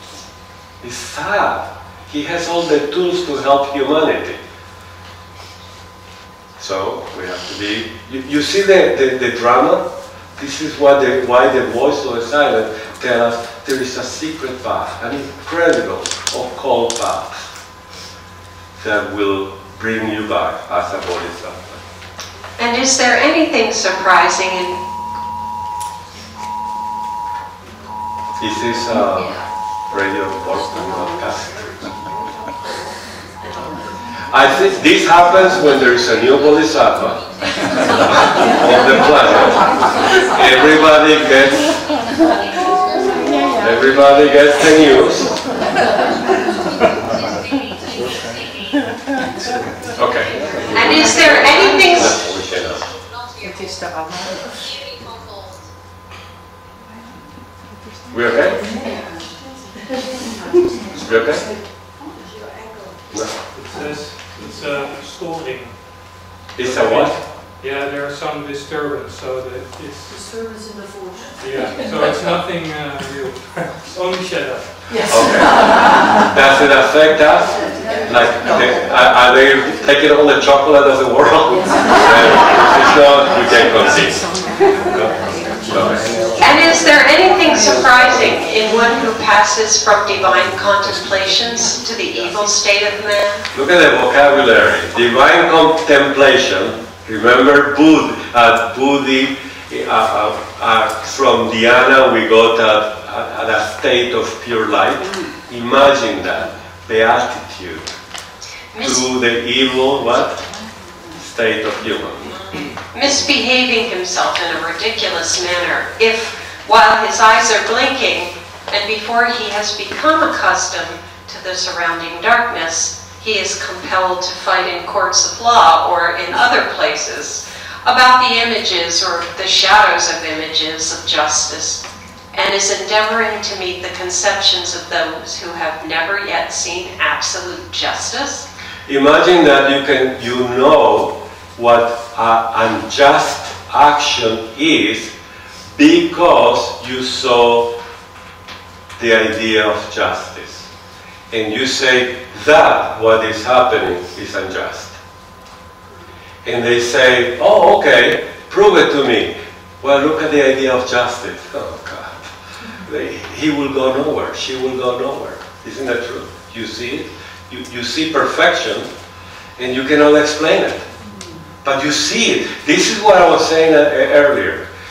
It's sad. He has all the tools to help humanity. So we have to be. You, you see the, the, the, drama? This is what the, why the voice of the silent tells us there is a secret path, an incredible occult path that will bring you back as a bodhisattva. And is there anything surprising in. Is this a radio broadcast? I think this happens when there is a new bodhisattva on the planet. Everybody gets everybody gets the news. Okay. And is there anything We cannot. Het is de Anna. We okay? We okay? No. It says it's a scolding. It's a what? Yeah, there are some disturbance, so that it's, Disturbance in the force. yeah, so it's nothing uh, real. It's only shadow. Yes. Okay. Does it affect us? Like, they, are, are they taking all the chocolate of the world? if not, we can concede. And is there anything surprising in one who passes from divine contemplations to the evil state of man? Look at the vocabulary. Divine contemplation. Remember, Bud, at Buddhi, uh, uh, uh, from Dhyana we got at, at a state of pure light. Imagine that. Beatitude. To the evil, what? State of human. Misbehaving himself in a ridiculous manner if, while his eyes are blinking and before he has become accustomed to the surrounding darkness, he is compelled to fight in courts of law or in other places about the images or the shadows of images of justice and is endeavoring to meet the conceptions of those who have never yet seen absolute justice? Imagine that you can, you know what an unjust action is because you saw the idea of justice. And you say that what is happening is unjust. And they say, oh, okay, prove it to me. Well, look at the idea of justice. Oh, God. They, he will go nowhere. She will go nowhere. Isn't that true? You see it? You, you see perfection and you cannot explain it. But you see it. This is what I was saying uh, earlier.